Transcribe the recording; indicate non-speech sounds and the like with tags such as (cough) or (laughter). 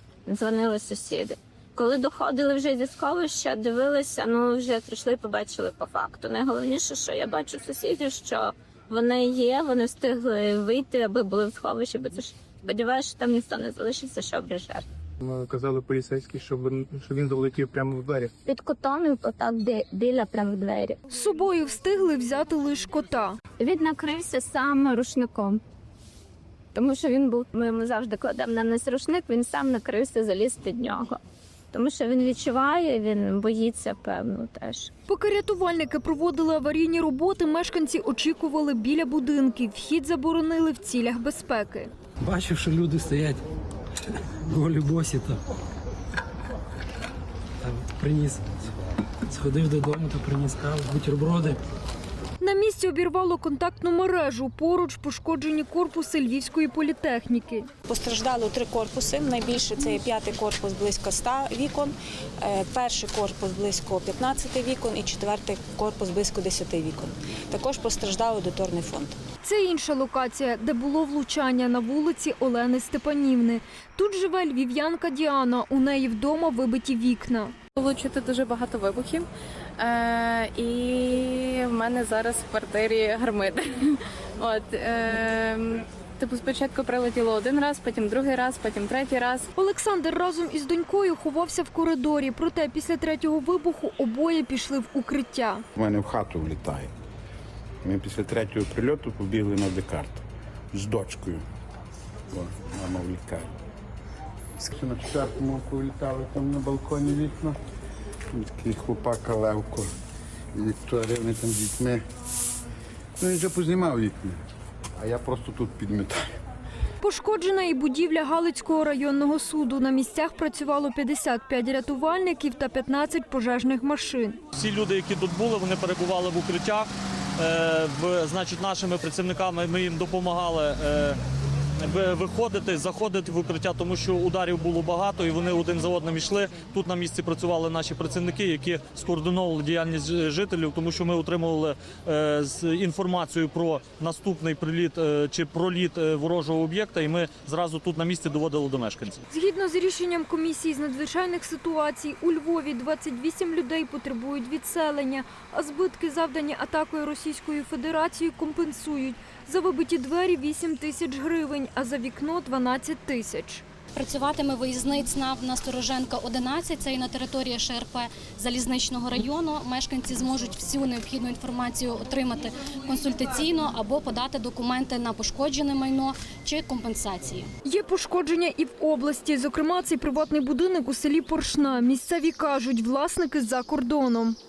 дзвонили сусіди. Коли доходили вже зі сховища, дивилися, ну вже прийшли, побачили по факту. Найголовніше, що я бачу сусідів, що вони є, вони встигли вийти, аби були в сховищі, бо це ж сподіваюся, що там ніхто не залишиться, щоб жертв. Ми казали поліцейські, щоб він, що він залетів прямо в двері. Під котом і отак де біля прямо в двері. З собою встигли взяти лише кота. Він накрився сам рушником. Тому що він був, ми йому завжди кладемо на нас рушник, він сам накрився, заліз під нього. Тому що він відчуває, він боїться, певно, теж. Поки рятувальники проводили аварійні роботи, мешканці очікували біля будинків. Вхід заборонили в цілях безпеки. Бачив, що люди стоять голі босі там. Там приніс. Сходив додому та приніс каву, бутерброди. На місці обірвало контактну мережу. Поруч пошкоджені корпуси Львівської політехніки. Постраждало три корпуси. Найбільше це п'ятий корпус близько 100 вікон, е, перший корпус близько 15 вікон і четвертий корпус близько 10 вікон. Також постраждав аудиторний фонд. Це інша локація, де було влучання на вулиці Олени Степанівни. Тут живе львів'янка Діана. У неї вдома вибиті вікна. Було чути дуже багато вибухів, е, і в мене зараз в квартирі гармид. (laughs) От, е, типу, спочатку прилетіло один раз, потім другий раз, потім третій раз. Олександр разом із донькою ховався в коридорі. Проте після третього вибуху обоє пішли в укриття. в мене в хату влітає. Ми після третього прильоту побігли на Декарт з дочкою. О, мама в лікарні. Ще на четвертому повлітали там на балконі вікна. Такий хлопака Левко Вікторія, вони там з дітьми. Ну, він вже познімав вікна, а я просто тут підмітаю. Пошкоджена і будівля Галицького районного суду. На місцях працювало 55 рятувальників та 15 пожежних машин. Всі люди, які тут були, вони перебували в укриттях. Е, в, значить, нашими працівниками ми їм допомагали е, виходити, заходити в укриття, тому що ударів було багато і вони один за одним йшли. Тут на місці працювали наші працівники, які скоординовували діяльність жителів, тому що ми отримували е, інформацію про наступний приліт е, чи проліт е, ворожого об'єкта, і ми зразу тут на місці доводили до мешканців. Згідно з рішенням комісії з надзвичайних ситуацій, у Львові 28 людей потребують відселення, а збитки, завдані атакою Російською Федерацією, компенсують. За вибиті двері 8 тисяч гривень, а за вікно 12 тисяч. Працюватиме виїзний ЦНАП на Стороженка 11, це і на території ШРП Залізничного району. Мешканці зможуть всю необхідну інформацію отримати консультаційно або подати документи на пошкоджене майно чи компенсації. Є пошкодження і в області. Зокрема, цей приватний будинок у селі Поршна. Місцеві кажуть, власники за кордоном.